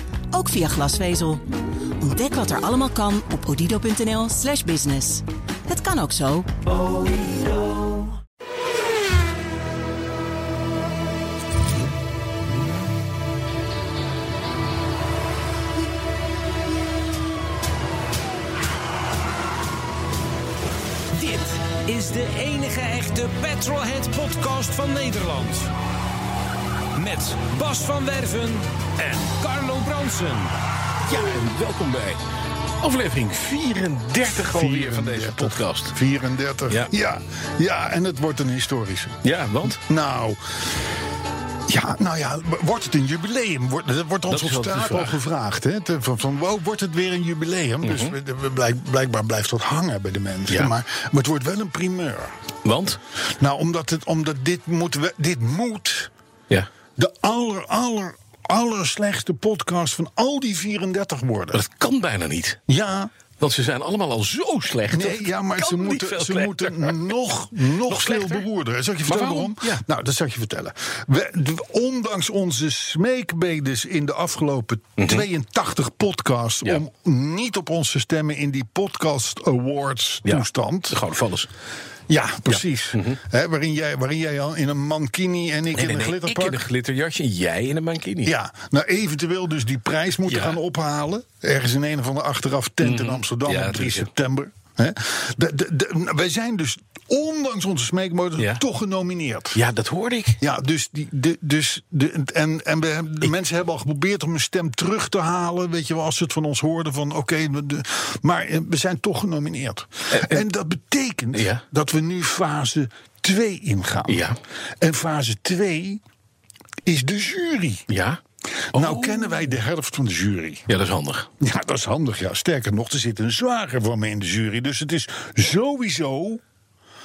Ook via glasvezel. Ontdek wat er allemaal kan op odido.nl slash business. Het kan ook zo. Dit is de enige echte Petrolhead podcast van Nederland. Met Bas van Werven en Carlo Bronsen. Ja, en welkom bij aflevering 34 alweer van deze 34. podcast. 34. Ja. Ja. Ja. en het wordt een historische. Ja, want Nou. Ja, nou ja, wordt het een jubileum? Wordt, dat wordt ons is op altijd de straat al vraag. gevraagd. Hè? Te- Van, van, wow, wordt het weer een jubileum? Dus we- we blijk- blijkbaar blijft dat hangen bij de mensen. Mhm. Ja. Maar, maar het wordt wel een primeur. want Nou, omdat, het, omdat dit, moet, we- dit moet ja, de aller, aller, aller slechtste podcast van al die 34 maar worden. dat kan bijna niet. Ja, Want ze zijn allemaal al zo slecht. Nee, ja, maar Kan ze niet moeten, veel ze slechter. moeten nog, nog veel slechter? beroerder. Zal ik je Maar vertellen waarom? waarom? Ja. Nou, dat zal ik je vertellen. We, d- ondanks onze smeekbedes in de afgelopen 82 podcasts... Mhm. Ja. om niet op ons te stemmen in die podcast awards Ja, toestand... de gouden vallers. Ja, precies. Hè, waarin, jij, waarin jij al in een mankini en ik Nee, in nee, een nee, ik glitterpak... in een glitterjasje en jij in een mankini. Ja, nou eventueel dus die prijs moeten Ja. Mhm. gaan ophalen. Ergens in een of andere achteraf tent in Amsterdam Ja, op 3 natuurlijk, ja. september. Hè? De, de, de- nou, wij zijn dus, ondanks onze smeekmodus, Ja. toch genomineerd. Ja, dat hoorde ik. Ja, dus, die, de, dus de, en, en we, hebben- de mensen hebben al geprobeerd om hun stem terug te halen. Weet je wel, als ze het van ons hoorden van oké, we- de- maar eh, we zijn toch genomineerd. En, dat betekent Ja. dat we nu fase 2 ingaan. Ja. En fase 2 is de jury. Ja. Oh. Nou kennen wij de helft van de jury. Ja, dat is handig. Ja, dat is handig. Ja. Sterker nog, er zit een zwager van me in de jury. Dus het is sowieso